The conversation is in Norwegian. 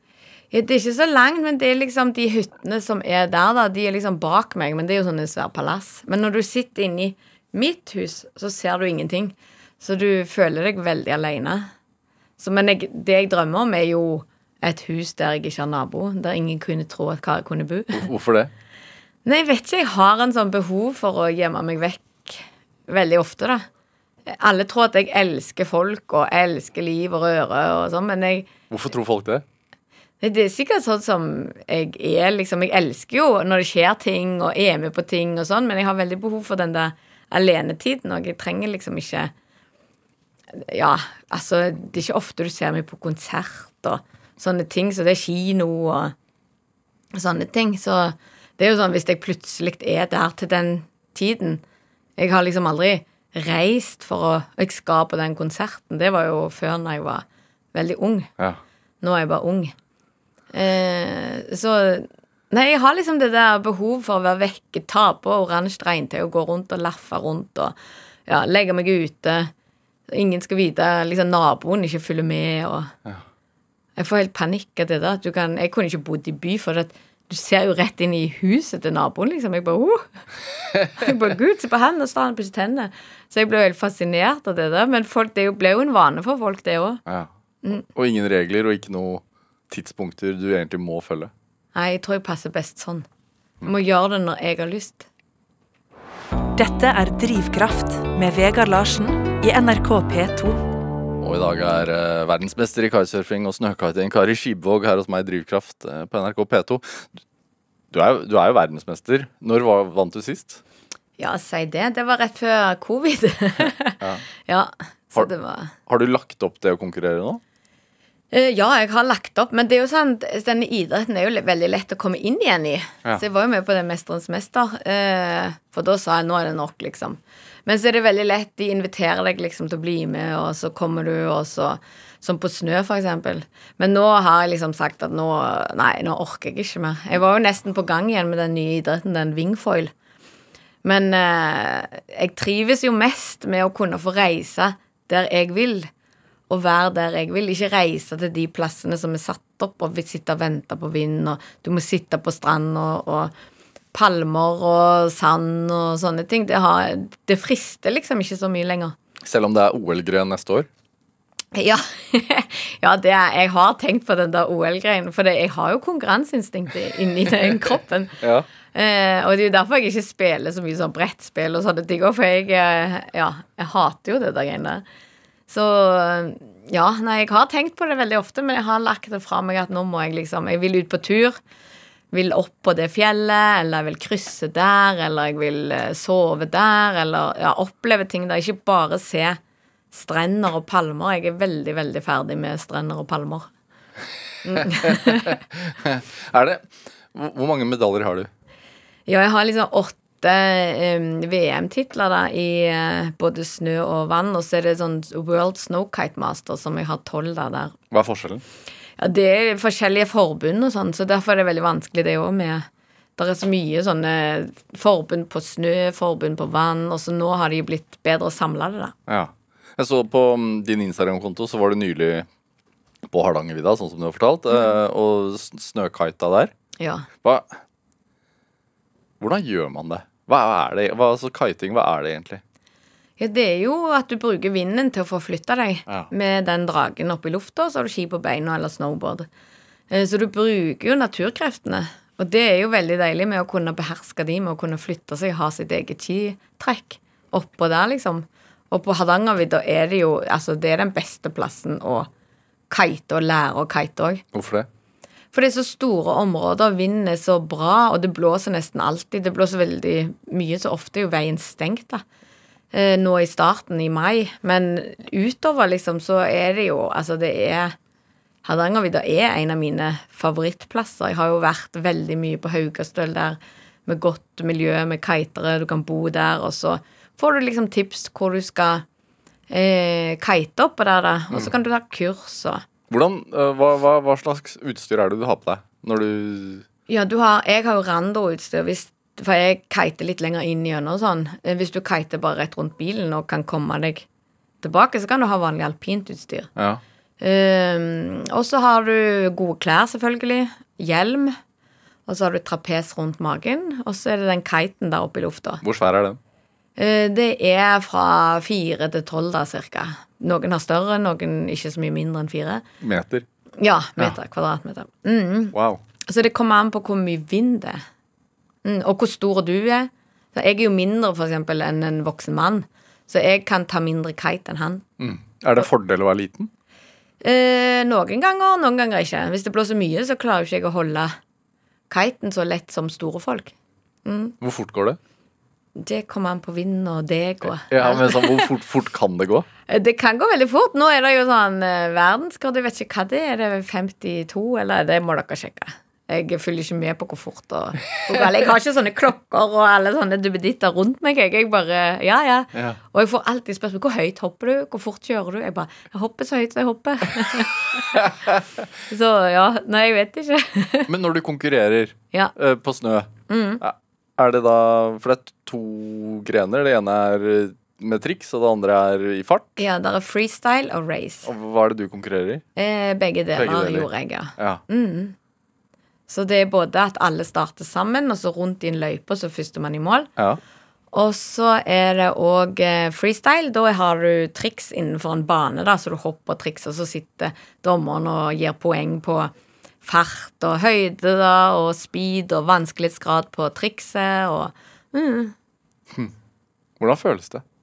Ja, det er ikke så langt, men det er liksom de hyttene som er der, da. De er liksom bak meg, men det er jo sånn et svært palass. Men når du sitter inni mitt hus, så ser du ingenting. Så du føler deg veldig aleine. Men jeg, det jeg drømmer om, er jo et hus der jeg ikke har nabo. Der ingen kunne tro at Kari kunne bo. Hvorfor det? Nei, jeg vet ikke. Jeg har en sånn behov for å gjemme meg vekk veldig ofte, da. Alle tror at jeg elsker folk og elsker liv og røre og sånn, men jeg Hvorfor tror folk det? Det er sikkert sånn som jeg er, liksom. Jeg elsker jo når det skjer ting, og er med på ting og sånn, men jeg har veldig behov for den der alenetiden, og jeg trenger liksom ikke Ja, altså, det er ikke ofte du ser meg på konsert og sånne ting, så det er kino og sånne ting. Så det er jo sånn hvis jeg plutselig er der til den tiden Jeg har liksom aldri reist for å Jeg skal på den konserten. Det var jo før når jeg var veldig ung. Ja. Nå er jeg bare ung. Eh, så Nei, jeg har liksom det der behov for å være vekke, ta på oransje regntøy og gå rundt og laffe rundt og ja, legge meg ute. Ingen skal vite liksom Naboen ikke følger med. og Jeg får helt panikk av det der. Kan, jeg kunne ikke bodd i by, for at du ser jo rett inn i huset til naboen. liksom. Jeg bare, oh. jeg bare Gud, se på han, og står han pusser tennene. Så jeg ble jo helt fascinert av det der. Men folk, det jo- ble jo en vane for folk, det òg. Ja. Og ingen regler og ikke noe tidspunkter du egentlig må følge. Nei, jeg tror jeg passer best sånn. Jeg må gjøre det når jeg har lyst. Dette er Drivkraft med Vegard Larsen i NRK P2. Og i dag er eh, verdensmester i kitesurfing og snøkiting Kari Skibvåg her hos meg i Drivkraft eh, på NRK P2. Du er, du er jo verdensmester. Når var, vant du sist? Ja, si det. Det var rett før covid. ja. så Har- det var Har du lagt opp det å konkurrere nå? Eh, Ja, jeg har lagt opp, men det er jo sånn, denne idretten er jo veldig lett å komme inn igjen i. Ja. Så jeg var jo med på det Mesterens mester, eh, for da sa jeg nå er det nok, liksom. Men så er det veldig lett, de inviterer deg liksom til å bli med, og så kommer du, og så Som på snø, for eksempel. Men nå har jeg liksom sagt at nå Nei, nå orker jeg ikke mer. Jeg var jo nesten på gang igjen med den nye idretten, den wingfoil. Men eh, jeg trives jo mest med å kunne få reise der jeg vil, og være der jeg vil. Ikke reise til de plassene som er satt opp, og vi sitte og vente på vind, og du må sitte på stranda, og palmer og sand og sånne ting. Det, har, det frister liksom ikke så mye lenger. Selv om det er OL-grønn neste år? Ja, ja det er, jeg har tenkt på den der OL-greien, for det, jeg har jo konkurranseinstinktet inni den kroppen. Ja. Eh, og det er jo derfor jeg ikke spiller så mye sånn brettspill og sånne ting. For jeg, eh, ja, jeg hater jo det der greiene der. Så ja, nei, jeg har tenkt på det veldig ofte, men jeg har lagt det fra meg at nå må jeg liksom Jeg vil ut på tur. Vil opp på det fjellet, eller jeg vil krysse der, eller jeg vil eh, sove der, eller ja, oppleve ting der. Ikke bare se strender og palmer. Jeg er veldig, veldig ferdig med strender og palmer. Er det hvor mange medaljer har du? Ja, jeg har liksom åtte eh, VM-titler da i eh, både snø og vann, og så er det sånn World Snowkite Master som jeg har tolv da der. Hva er forskjellen? Ja, det er forskjellige forbund og sånn, så derfor er det veldig vanskelig det òg med Det er så mye sånne forbund på snø, forbund på vann, og så nå har de blitt bedre samla, det, da. Ja. Jeg så på mm, din Instagram-konto, så var du nylig på Hardangervidda, sånn som du har fortalt, eh, og snøkita der. Ja. Hva Hvordan gjør man det? Hva er det? Hva, altså, kiting, hva er det egentlig? Ja, det er jo at du bruker vinden til å forflytte deg Ja. med den dragen opp i lufta, så har du ski på beina eller snowboard. Eh, Så du bruker jo naturkreftene. Og det er jo veldig deilig med å kunne beherske de, med å kunne flytte seg, ha sitt eget skitrekk oppå der, liksom. Og på Hardangervidda er det jo Altså, det er den beste plassen å kite og lære å kite òg. Hvorfor det? For det er så store områder, vinden er så bra, og det blåser nesten alltid. Det blåser veldig mye, så ofte er jo veien stengt, da. Eh, Nå i starten, i mai. Men utover, liksom, så er det jo Altså, det er Hardangervidda er en av mine favorittplasser. Jeg har jo vært veldig mye på Haugastøl der, med godt miljø, med kitere. Du kan bo der, og så får du liksom tips hvor du skal eh, kite oppå der, da. Og så kan du ta kurs og Hvordan, eh, hva, hva, hva slags utstyr er det du har på deg når du Ja, du har, jeg har jo Rando-utstyr, for jeg kiter litt lenger inn gjennom og sånn. Eh, Hvis du kiter bare rett rundt bilen og kan komme deg tilbake, så kan du ha vanlig alpintutstyr. Ja. Um, og så har du gode klær, selvfølgelig. Hjelm. Og så har du trapes rundt magen. Og så er det den kiten der oppe i lufta. Hvor svær er den? Eh, det er fra fire til tolv, da, cirka. Noen har større, noen ikke så mye mindre enn fire. Meter. Ja, meter, kvadratmeter. Mm. Wow. Så det kommer an på hvor mye vind det er. Mm, og hvor stor du er. Så jeg er jo mindre for eksempel, enn en voksen mann, så jeg kan ta mindre kite enn han. Mm. Er det en fordel å være liten? Eh, noen ganger, noen ganger ikke. Hvis det blåser mye, så klarer jo ikke jeg å holde kiten så lett som store folk. Hvor fort går det? Det kommer an på vind og deg og Ja, men sånn, Hvor fort, fort kan det gå? Eh, Det kan gå veldig fort. Nå er det jo sånn Verdensgrad, verdensrekord, jeg vet ikke hva det er. Det er 52, eller det må dere sjekke. Jeg følger ikke med på hvor fort og hvor galt. Jeg har ikke sånne klokker og alle sånne duppeditter rundt meg. Jeg, jeg bare Ja, ja. Ja. Og jeg får alltid spørsmål hvor høyt hopper du, hvor fort kjører du? Jeg bare Jeg hopper så høyt så jeg hopper. så ja. Nei, jeg vet ikke. Men når du konkurrerer ja. eh, på snø, Mm. Er det da For det er to grener. Det ene er eh, med triks, og det andre er i fart. Ja, det er freestyle og race. Og hva er det du konkurrerer i? Eh, begge deler, Begge deler. gjorde jeg, ja. Ja. Mm. Så det er både at alle starter sammen, og så rundt i en løype, og så førstemann i mål. ja. Og så er det òg eh, freestyle. Da har du triks innenfor en bane, da, så du hopper og trikser, og så sitter dommeren og gir poeng på fart og høyde da, og speed og vanskelighetsgrad på trikset og Hvordan føles det?